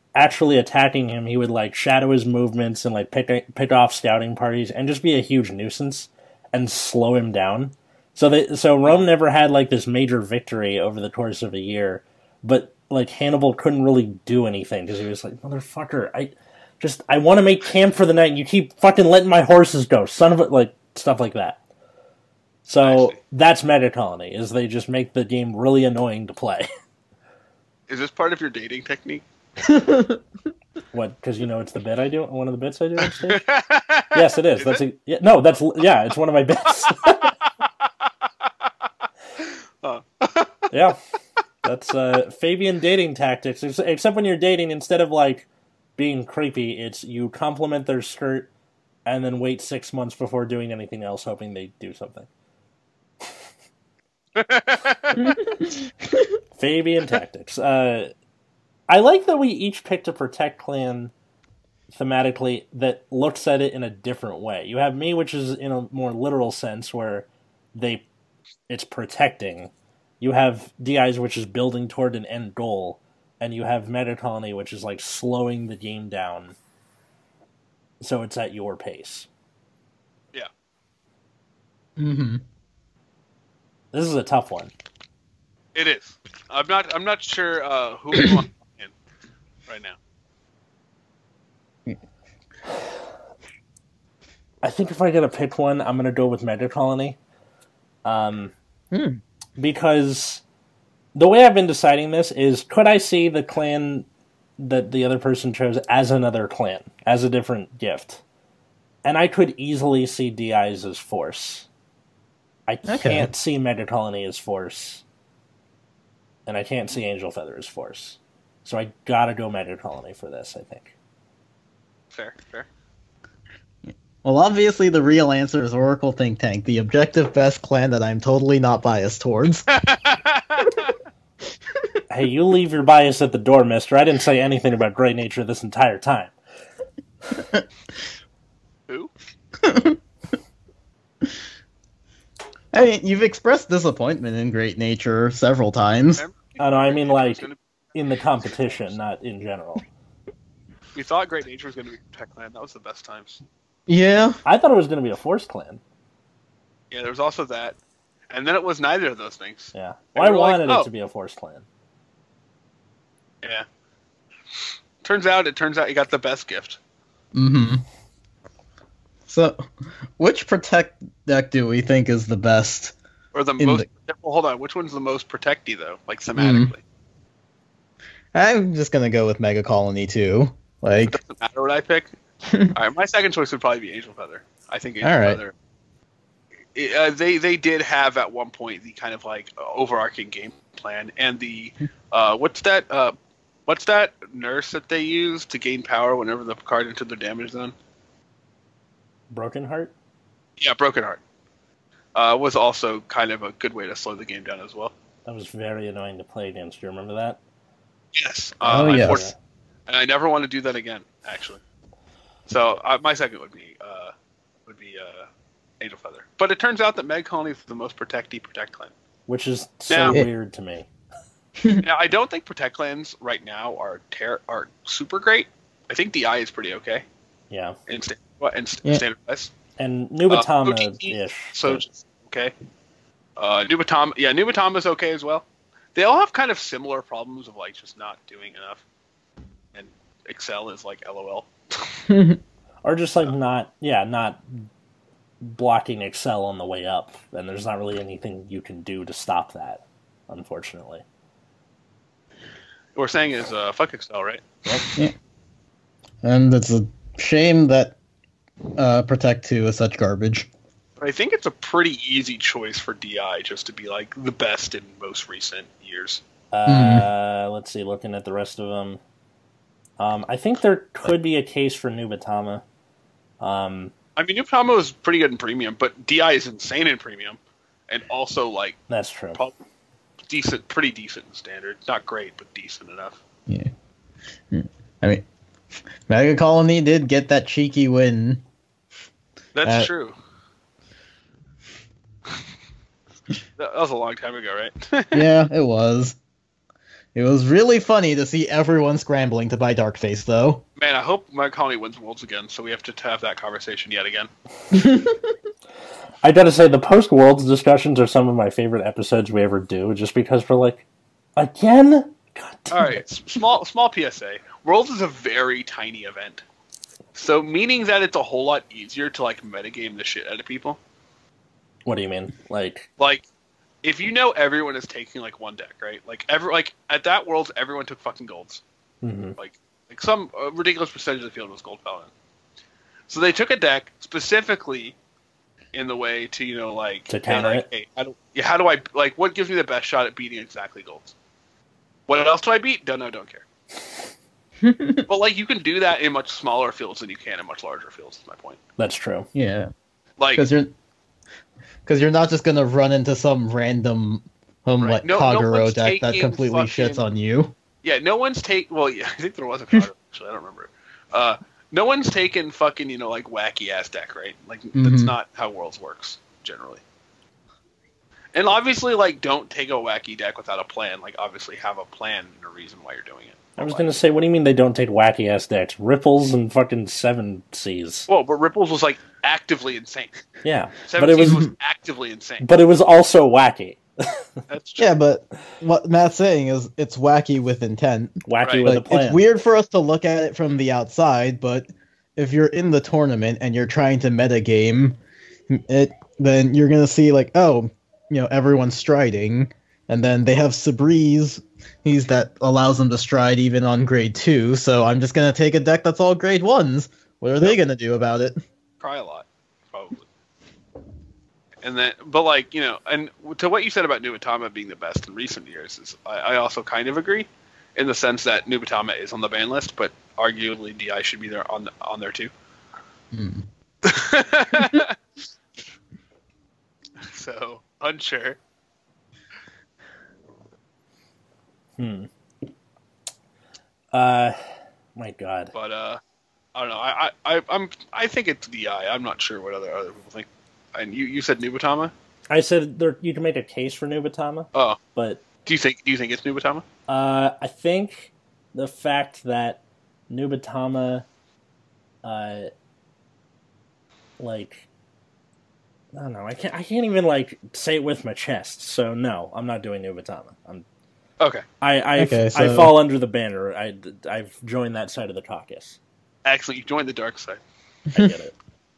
actually attacking him, he would like shadow his movements and like pick pick off scouting parties and just be a huge nuisance and slow him down. So they so Rome never had like this major victory over the course of a year, but like Hannibal couldn't really do anything because he was like, motherfucker, I just I want to make camp for the night. and You keep fucking letting my horses go, son of a like stuff like that. I So see. that's meta colony is they just make the game really annoying to play. Is this part of your dating technique? What? Because you know it's the bit I do. One of the bits I do. On stage? yes, it is. that's A, yeah, no. That's yeah. It's one of my bits. Oh. yeah, that's uh, Fabian dating tactics. ex- Except when you're dating, instead of like being creepy, it's you compliment their skirt and then wait six months before doing anything else, hoping they do something. Fabian tactics. Uh, I like that we each picked a protect clan thematically that looks at it in a different way. You have me, which is in a more literal sense where they it's protecting. You have DIs, which is building toward an end goal, and you have meta colony, which is like slowing the game down, so it's at your pace. hmm This is a tough one. It is. I'm not. I'm not sure uh, who we want in right now. I think if I gotta pick one, I'm gonna go with Mega Colony. Um, Hmm. because the way I've been deciding this is could I see the clan that the other person chose as another clan, as a different gift? and I could easily see Di's as force. I Okay. can't see Megacolony as force, and I can't see Angel Feather as force. So I gotta go Megacolony for this. I think. Fair, fair. Well, obviously, the real answer is Oracle Think Tank, the objective best clan that I'm totally not biased towards. Hey, you leave your bias at the door, Mister. I didn't say anything about Grey Nature this entire time. Who? I mean, you've expressed disappointment in Great Nature several times. Oh, no, I mean, like- Gonna- In the competition, not in general. we thought Great Nature was going to be Tech Clan. That was the best times. Yeah. I thought it was gonna be a Force clan. Yeah, there was also that, and then it was neither of those things. Yeah. And Well, I we're like, wanted oh. it to be a Force clan. Yeah. Turns out, it turns out you got the best gift. Mm-hmm. So, which protect deck do we think is the best? Or the In most. the- Well, hold on. Which one's the most protecty though? Like Mm-hmm. thematically, I'm just gonna go with Mega Colony too. Like, doesn't matter what I pick. All right, my second choice would probably be Angel Feather. I think Angel All right. Feather. It, uh, they they did have at one point the kind of like overarching game plan and the uh, what's that uh, what's that nurse that they use to gain power whenever the card entered their damage zone. Broken Heart. Yeah, Broken Heart uh, was also kind of a good way to slow the game down as well. That was very annoying to play against. Do you remember that? Yes. Uh, Oh, yes. unfortunately- And I never want to do that again, actually. So uh, my second would be uh, would be uh, Angel Feather. But it turns out that Meg Colony is the most protecty protect clan. Which is so Yeah. weird to me. now I don't think protect clans right now are ter- are super great. I think DI is pretty okay Yeah. in sta- well, and st- Yeah. standardized. And Uh, Nubatama OTT, ish. So okay. Uh, Nubatama, yeah, Nubatama is okay as well. They all have kind of similar problems of like just not doing enough, and Excel is like LOL. or just like not yeah, not blocking Excel on the way up. And there's not really anything you can do to stop that, unfortunately. What we're saying is uh, fuck Excel, right? and it's a shame that uh, Protect Two is such garbage. But I think it's a pretty easy choice for DI just to be like the best in most recent years. Uh, Let's see. Looking at the rest of them, um, I think there could be a case for Nubatama. Um, I mean, Nupama is pretty good in premium, but DI is insane in premium, and also like that's true. prob- decent, pretty decent in standard. Not great, but decent enough. Yeah. I mean, Mega Colony did get that cheeky win. That's Uh, true. that that was a long time ago, right? yeah, it was. It was really funny to see everyone scrambling to buy Darkface, though. Man, I hope my colony wins worlds again, so we have to t- have that conversation yet again. I gotta say, the post worlds discussions are some of my favorite episodes we ever do, just because we're like, again. God damn All it. right, s- small small PSA. Worlds is a very tiny event, so meaning that it's a whole lot easier to like metagame the shit out of people. What do you mean? Like, Like, if you know everyone is taking like one deck, right? Like every like at that Worlds, everyone took fucking golds. mhm. Like like some uh, ridiculous percentage of the field was gold paladin. So they took a deck specifically in the way to you know like To hey, counter like, it? Hey, how do, yeah, how do I like what gives me the best shot at beating exactly golds? What else do I beat? Don't know, don't care. but like you can do that in much smaller fields than you can in much larger fields. Is my point. that's true. Yeah, Like because you're because you're not just gonna run into some random home Right. like No- no Kagero one's deck that taking completely shits fucking- on you. Yeah, no one's take. Well, yeah, I think there was a card actually. I don't remember. Uh, no one's taken fucking you know like wacky ass deck, right? Like that's Mhm. not how Worlds works generally. And obviously, like, don't take a wacky deck without a plan. Like, obviously, have a plan and a reason why you're doing it. I was Like- gonna say, what do you mean they don't take wacky ass decks? Ripples and fucking seven Cs. Well, but Ripples was like actively insane. Yeah, but it Seventeen was, was, actively insane. but it was also wacky, That's true. Yeah, but what Matt's saying is it's wacky with intent. wacky Right. with Like, a plan. it's weird for us to look at it from the outside, but if you're in the tournament and you're trying to metagame it, then you're gonna see like, oh, you know, everyone's striding, and then they have Sabriz, he's that allows them to stride even on grade two. So I'm just gonna take a deck that's all grade ones. What are they gonna do about it? Cry a lot, probably. And then, but like you know, and to what you said about Nubatama being the best in recent years is, I, I also kind of agree, in the sense that Nubatama is on the ban list, but arguably Di should be there on the, on there too. Hmm. so unsure. Hmm. Uh, my God. But uh, I don't know. I, I, I I'm I think it's Di. I'm not sure what other other people think. And you, you said Nubatama. I said there, you can make a case for Nubatama, Oh, but do you think do you think it's Nubatama? uh, I think the fact that Nubatama, uh, like, I don't know. I can't. I can't even like say it with my chest. So no, I'm not doing Nubatama. I'm. Okay, I I, Okay, I so- fall under the banner. I I've joined that side of the caucus. excellent. You joined the dark side. I get it.